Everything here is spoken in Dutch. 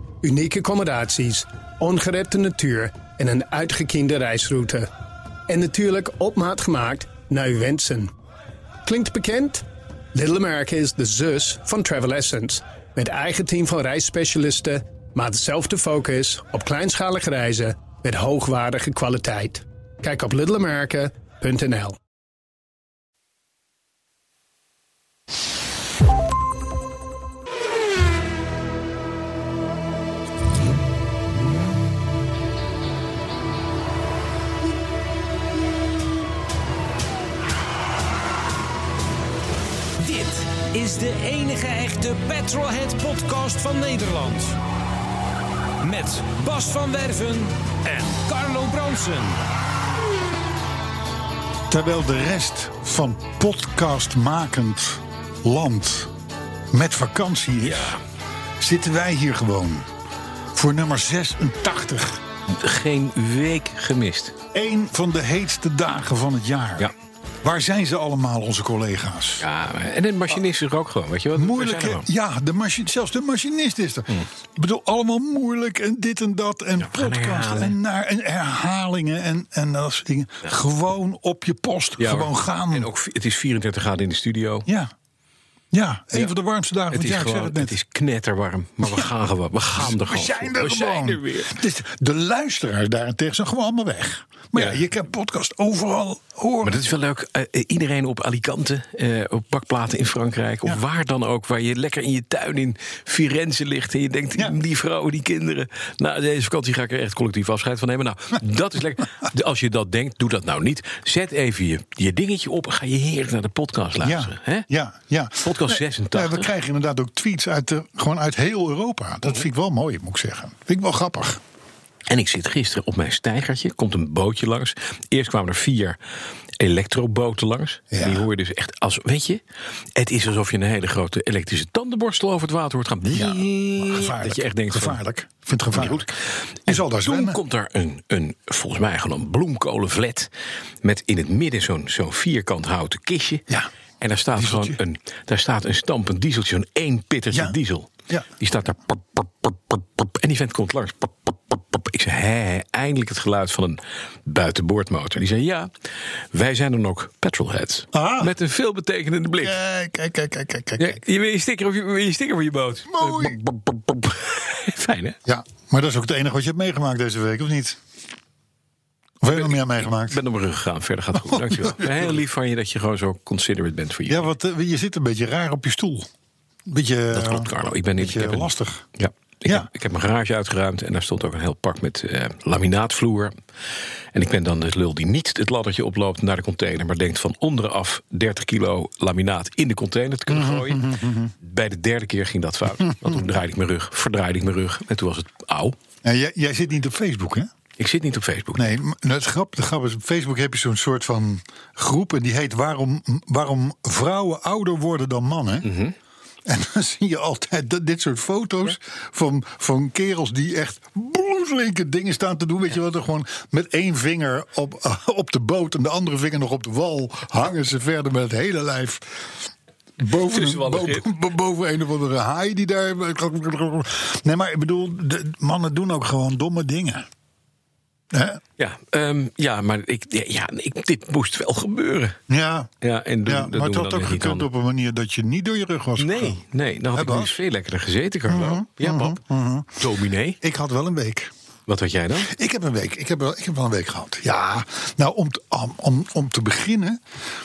Unieke accommodaties, ongerepte natuur en een uitgekiende reisroute. En natuurlijk op maat gemaakt naar uw wensen. Klinkt bekend? Little America is de zus van Travel Essence. Met eigen team van reisspecialisten, maar dezelfde focus op kleinschalige reizen met hoogwaardige kwaliteit. Kijk op littleamerica.nl. Dit is de enige echte Petrolhead podcast van Nederland. Met Bas van Werven en Carlo Bronsen. Terwijl de rest van podcastmakend land met vakantie is, zitten wij hier gewoon. Voor nummer 86. Geen week gemist. Eén van de heetste dagen van het jaar. Ja. Waar zijn ze allemaal, onze collega's? Ja, en de machinist is er ook gewoon, weet je wat? We Moeilijke, zijn er gewoon. ja, de machi- zelfs de machinist is er. Ik bedoel, allemaal moeilijk en dit en dat en we gaan podcast herhalen. en, naar, en herhalingen en, en dat soort dingen. Gewoon op je post, Ja, gewoon hoor. gaan. En ook, vi- het is 34 graden in de studio. Ja. Ja, een Ja. van de warmste dagen van het Het is, jaar. Ik zeg gewoon, het het, net. is knetterwarm, maar we gaan gewoon. We gaan er we gewoon. zijn voor. er we gewoon. zijn er weer. Dus de luisteraars daarentegen zijn gewoon allemaal weg. Maar ja, Ja. je kan podcast overal horen. Maar dat is wel leuk. Eh, eh, iedereen op Alicante, eh, op bakplaten in Frankrijk, of Ja. waar dan ook, waar je lekker in je tuin in Firenze ligt en je denkt, Ja. die vrouwen, die kinderen. Nou, deze vakantie ga ik er echt collectief afscheid van nemen. Nou, dat is lekker. De- Als je dat denkt, doe dat nou niet. Zet even je, je dingetje op en ga je heerlijk naar de podcast luisteren. ja, hè? ja, ja. Podcast Nee, 86. nee, we krijgen inderdaad ook tweets uit, de, gewoon uit heel Europa. Dat vind ik wel mooi, moet ik zeggen. Vind ik wel grappig. En ik zit gisteren op mijn steigertje, komt een bootje langs. Eerst kwamen er vier elektroboten langs. Ja. Die hoor je dus echt als, weet je, het is alsof je een hele grote elektrische tandenborstel over het water hoort gaan. Ja, maar gevaarlijk. Dat je echt denkt, van, gevaarlijk. Ik vind het gevaarlijk. Je en zal daar toen zwemmen. komt er een, een, volgens mij gewoon een bloemkolenvlet. Met in het midden zo'n zo'n vierkant houten kistje. Ja. En daar staat, gewoon Dieseltje. een, daar staat een stampend dieseltje, zo'n één pittertje Ja. diesel. Ja. Die staat daar. pop, pop, pop, pop, pop, en die vent komt langs. Pop, pop, pop, pop. Ik zei, hé, hé, eindelijk het geluid van een buitenboordmotor. Die zei, ja, wij zijn dan ook petrolheads. Ah. Met een veelbetekenende blik. Kijk, kijk, kijk, kijk, kijk, kijk. Ja, kijk. je wil je sticker, op je, wil je sticker voor je boot. Eh, Mooi. Pop, pop, pop, pop. Fijn, hè? Ja, maar dat is ook het enige wat je hebt meegemaakt deze week, of niet? Of heb je nog meer meegemaakt? Ik ben op mijn rug gegaan. Verder gaat het goed. Dankjewel. Heel lief van je dat je gewoon zo considerate bent voor je. Ja, want eh, je zit een beetje raar op je stoel. Beetje, dat klopt, Carlo. Ik ben een niet beetje lastig. Ja. Ik, Ja. Heb, ik heb mijn garage uitgeruimd en daar stond ook een heel pak met eh, laminaatvloer. En ik ben dan de lul die niet het laddertje oploopt naar de container, maar denkt van onderaf 30 kilo laminaat in de container te kunnen Mhm, gooien. Bij de derde keer ging dat fout. Want toen draaide ik mijn rug, verdraaide ik mijn rug en toen was het auw. Nou, jij, jij zit niet op Facebook, hè? Ik zit niet op Facebook. Nee, maar nou, het grap, de grap is, op Facebook heb je zo'n soort van groep... en die heet waarom, waarom vrouwen ouder worden dan mannen. En dan zie je altijd dat- dit soort foto's van, van kerels... die echt bloedlinke dingen staan te doen. Weet je wat, er gewoon met één vinger op, op de boot... en de andere vinger nog op de wal hangen ze verder met het hele lijf... Boven een, Tussen wallen bo- grip. bo- boven een of andere haai die daar. Nee, maar ik bedoel, de mannen doen ook gewoon domme dingen. Hè? Ja, ehm, ja maar ik, ja, ik, dit moest wel gebeuren. Ja. Ja, en doen, ja, dat maar doen het we had dan ook weer niet gekund dan. op een manier dat je niet door je rug was gegaan. Nee, nee, dan had Oh. Hè, ik nu Bas? Mhm, veel lekkerder gezeten, Carlo. Ja, pap. Dominee. Ik had wel een week. Wat had jij dan? Ik heb een week. Ik heb wel, ik heb wel een week gehad. Ja. Nou, om, te- om, om, om te beginnen.